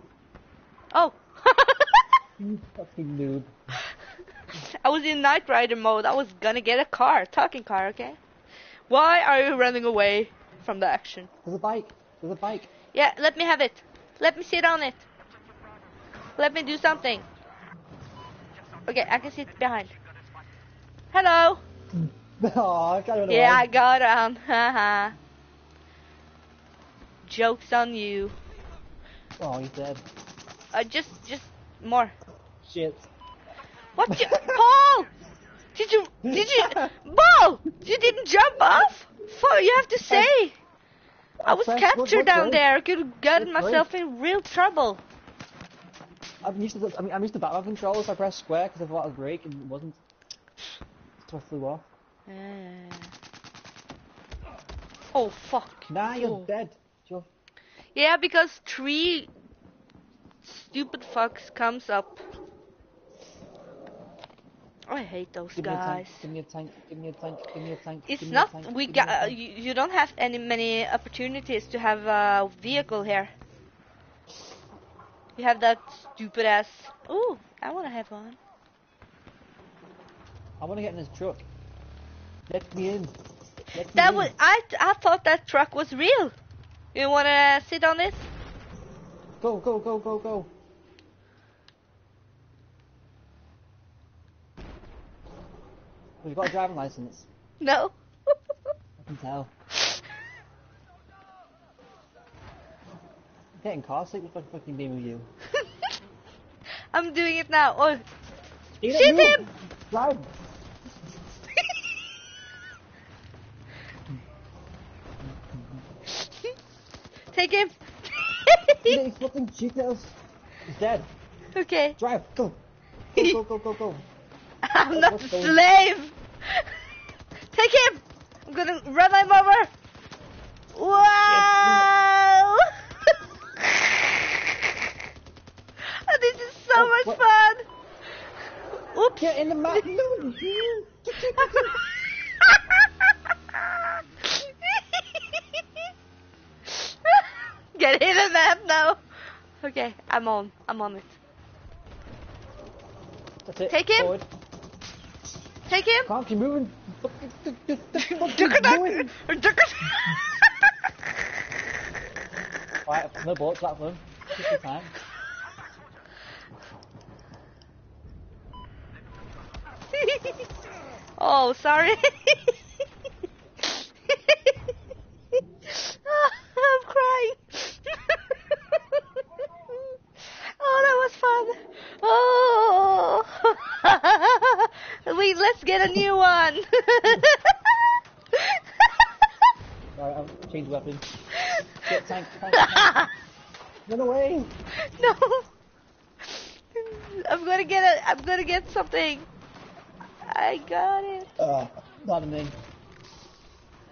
Oh. You fucking noob. I was in Knight Rider mode. I was gonna get a car, talking car, okay? Why are you running away from the action? There's a bike. There's a bike. Yeah, let me have it. Let me sit on it. Let me do something. Okay, I can sit behind. Hello. Oh, I can't run Yeah, I got on. Haha. Jokes on you. Oh, he's dead. Uh, just, just more. Shit. What? You, Paul! Did you? Did you? Paul! You didn't jump off? Fuck! You have to say. I was captured what down there. I could have gotten What myself in real trouble. I'm used to the, I'm, I'm used to Batman controls. I pressed square because I thought it was brake and it wasn't. I flew off. Uh. Oh fuck! Nah, you're Oh. dead. You're Yeah, because three stupid fucks comes up. I hate those Give guys. Give me a tank. Give me a tank. Give me a tank. It's give not. tank, We give me a got. Uh, you, you don't have any many opportunities to have a vehicle here. You have that stupid ass. Ooh, I wanna have one. I want to get in this truck. Let me in. Let me That in. was. I. I thought that truck was real. You wanna sit on it? Go, go, go, go, go. We've got a driving license. No. I can tell. Getting car sick with fucking being with you. I'm doing it now. Oh. Shoot Shoot him! Drive! Take him. He's fucking us! He's dead. okay. Drive! Go! Go, go, go, go, go! I'm not a slave. Take him. I'm gonna run him over. Wow. Oh, this is so Oh, much what- fun. Oops. Get in the map! No! Get in the map now. Okay, I'm on. I'm on it. That's it. Take him. Forward. Take him. Can't keep moving. Duck-a-duck. Duck-a- Alright, no bullets, that one. Take your time. oh, sorry. I'm crying. oh, that was fun. Oh, wait, let's get a new one. Alright, I'll change weapon. Get tank, tank, tank. Run away! no. I'm gonna get a. I'm gonna get something. I got it. Uh, not a in.